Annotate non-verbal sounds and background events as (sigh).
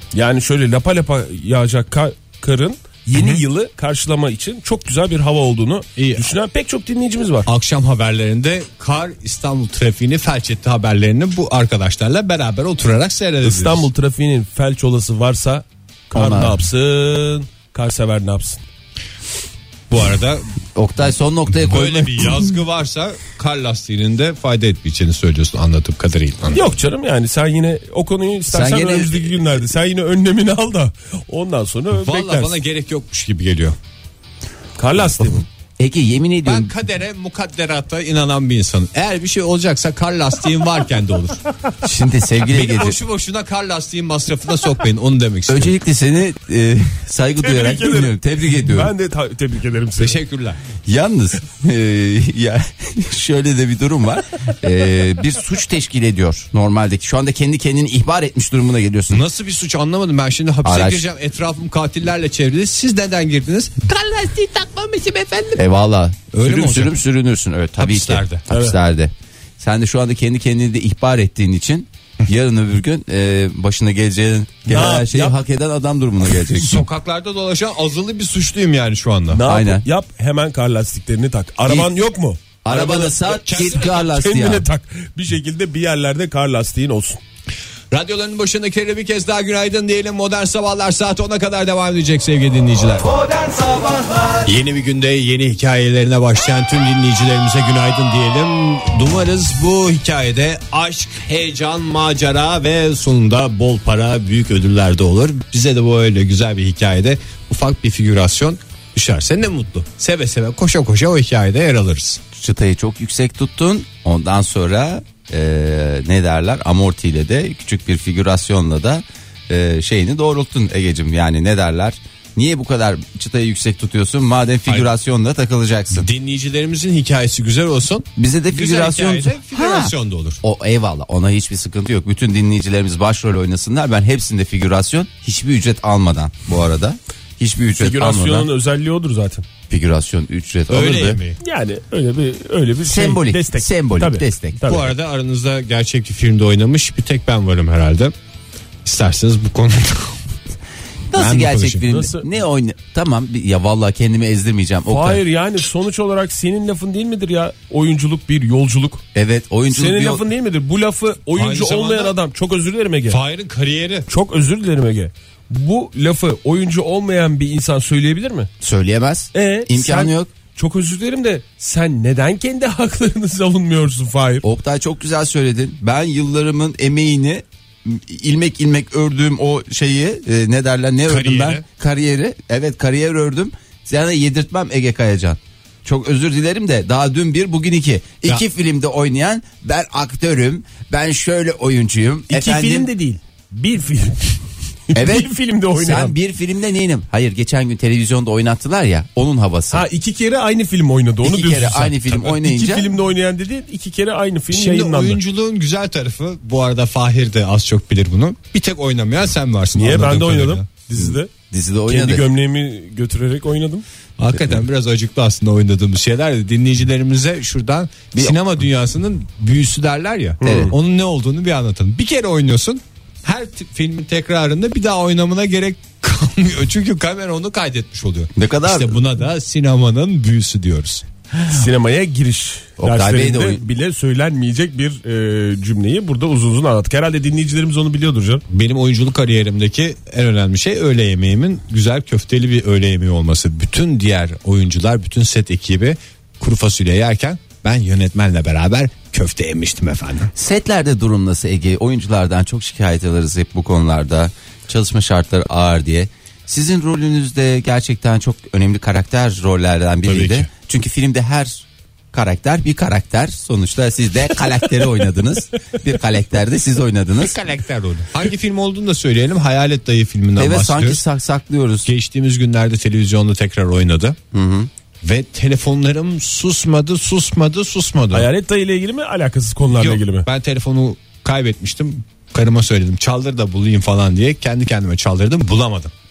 Yani şöyle lapa lapa yağacak ka- karın yeni yılı karşılama için çok güzel bir hava olduğunu İyi. düşünen pek çok dinleyicimiz var. Akşam haberlerinde kar İstanbul trafiğini felç etti haberlerini bu arkadaşlarla beraber oturarak seyredeceğiz. İstanbul trafiğinin felç olası varsa kar Ona- ne yapsın? Kar sever ne yapsın? bu arada Oktay son noktaya koy. böyle bir yazgı varsa kar lastiğinin de fayda etmeyeceğini söylüyorsun anlatıp kadarıyla. Yok canım yani sen yine o konuyu istersen Sen yine- önümüzdeki günlerde sen yine önlemini al da ondan sonra Valla beklersin. bana gerek yokmuş gibi geliyor. Kar lastiği mi? Ege yemin ediyorum Ben kadere mukadderata inanan bir insanım. Eğer bir şey olacaksa kar lastiğin varken de (laughs) olur. (laughs) şimdi sevgili Beni Ege'ciğim. boşu boşuna kar lastiğin masrafına sokmayın onu demek istiyorum. Öncelikle seni e, saygı duyarak ederim. dinliyorum. Tebrik ediyorum. Ben de ta- tebrik ederim seni. Teşekkürler. Yalnız e, (laughs) ya şöyle de bir durum var. E, bir suç teşkil ediyor normaldeki. Şu anda kendi kendini ihbar etmiş durumuna geliyorsun. Nasıl bir suç anlamadım ben şimdi hapse Araç- gireceğim etrafım katillerle çevrili siz neden girdiniz? Kar lastiği takmamışım efendim. E valla Öyle mi sürüm olacak? sürüm sürünürsün. Evet, tabii ki. Hapislerde. Hapislerde. Sen de şu anda kendi kendini de ihbar ettiğin için yarın öbür gün e, başına geleceğin gelen her yap, şeyi yap. hak eden adam durumuna geleceksin. (laughs) Sokaklarda dolaşan azılı bir suçluyum yani şu anda. Ne yap? Aynen. Yap hemen kar lastiklerini tak. Araban yok mu? Arabanı sat git kar lastiği Kendine al. tak. Bir şekilde bir yerlerde kar lastiğin olsun. Radyoların başındakilere bir kez daha günaydın diyelim. Modern Sabahlar saat 10'a kadar devam edecek sevgili dinleyiciler. Yeni bir günde yeni hikayelerine başlayan tüm dinleyicilerimize günaydın diyelim. Umarız bu hikayede aşk, heyecan, macera ve sonunda bol para, büyük ödüller de olur. Bize de böyle güzel bir hikayede ufak bir figürasyon düşerse ne mutlu. Seve seve koşa koşa o hikayede yer alırız. çıtayı çok yüksek tuttun. Ondan sonra e, ne derler amortiyle de küçük bir figürasyonla da e, şeyini doğrulttun Ege'cim. Yani ne derler niye bu kadar çıtayı yüksek tutuyorsun madem figürasyonla takılacaksın. Dinleyicilerimizin hikayesi güzel olsun. Bize de Güzel figürasyon... hikayede Ha! (laughs) figürasyon da olur. O eyvallah ona hiçbir sıkıntı yok. Bütün dinleyicilerimiz başrol oynasınlar. Ben hepsinde figürasyon hiçbir ücret almadan bu arada. Hiçbir ücret Figürasyonun almadan özelliği odur zaten. figürasyon ücret Öyle alırdı. yemeği. Yani öyle bir öyle bir şey, Sembolik, destek. sembolik destek. tabii. Bu arada aranızda gerçek bir filmde oynamış bir tek ben varım herhalde. İsterseniz bu konuda Nasıl Ben de gerçek konuşayım. birinde? Nasıl? Ne oyna? Tamam bir- ya vallahi kendimi ezdirmeyeceğim. Oktay. Hayır yani sonuç olarak senin lafın değil midir ya? Oyunculuk bir yolculuk. Evet oyunculuk Senin bir- lafın değil midir? Bu lafı oyuncu Aynı olmayan zamanda- adam çok özür dilerim Ege. Fahir'in kariyeri. Çok özür dilerim Ege. Bu lafı oyuncu olmayan bir insan söyleyebilir mi? söyleyemez. E, İmkanı sen- yok. Çok özür dilerim de sen neden kendi (laughs) haklarını savunmuyorsun Fahir? Oktay çok güzel söyledin. Ben yıllarımın emeğini ilmek ilmek ördüğüm o şeyi e, ne derler ne ördüm Kariyeri. ben? Kariyeri. Evet kariyer ördüm. Sana yedirtmem Ege Kayacan. Çok özür dilerim de daha dün bir bugün iki. İki filmde oynayan ben aktörüm. Ben şöyle oyuncuyum. İki film de değil. Bir film. (laughs) Evet. bir filmde oynayan. Sen bir filmde neyinim? Hayır geçen gün televizyonda oynattılar ya onun havası. Ha iki kere aynı film oynadı onu İki diyorsun kere sen. aynı film oynayınca- İki filmde oynayan dedi iki kere aynı film Şimdi yayınlandı. oyunculuğun güzel tarafı bu arada Fahir de az çok bilir bunu. Bir tek oynamayan sen varsın. Niye anladığım ben de kadarıyla. oynadım dizide. Dizide Kendi oynadı. gömleğimi götürerek oynadım. Hakikaten biraz acıklı aslında oynadığımız şeyler de dinleyicilerimize şuradan sinema dünyasının büyüsü derler ya. Evet. Onun ne olduğunu bir anlatalım. Bir kere oynuyorsun. Her t- filmin tekrarında bir daha oynamana gerek (laughs) kalmıyor. Çünkü kamera onu kaydetmiş oluyor. Ne kadar- İşte buna da sinemanın büyüsü diyoruz. Sinemaya giriş Oktay Bey de derslerinde oyun- bile söylenmeyecek bir e, cümleyi burada uzun uzun anlattık. Herhalde dinleyicilerimiz onu biliyordur canım. Benim oyunculuk kariyerimdeki en önemli şey öğle yemeğimin güzel köfteli bir öğle yemeği olması. Bütün diğer oyuncular, bütün set ekibi kuru fasulye yerken ben yönetmenle beraber köfte yemiştim efendim. Setlerde durum nasıl Ege? Oyunculardan çok şikayet alırız hep bu konularda. Çalışma şartları ağır diye. Sizin rolünüz de gerçekten çok önemli karakter rollerden Tabii biriydi. ki. Çünkü filmde her karakter bir karakter. Sonuçta siz de (laughs) karakteri oynadınız. Bir karakterde siz oynadınız. karakter rolü. Hangi film olduğunu da söyleyelim. Hayalet Dayı filminden Evet sanki bahsediyoruz. sak saklıyoruz. Geçtiğimiz günlerde televizyonda tekrar oynadı. Ve telefonlarım susmadı, susmadı, susmadı. Hayalet Dayı ile ilgili mi alakasız konularla Yok, ilgili mi? Ben telefonu kaybetmiştim. Karıma söyledim çaldır da bulayım falan diye. Kendi kendime çaldırdım bulamadım.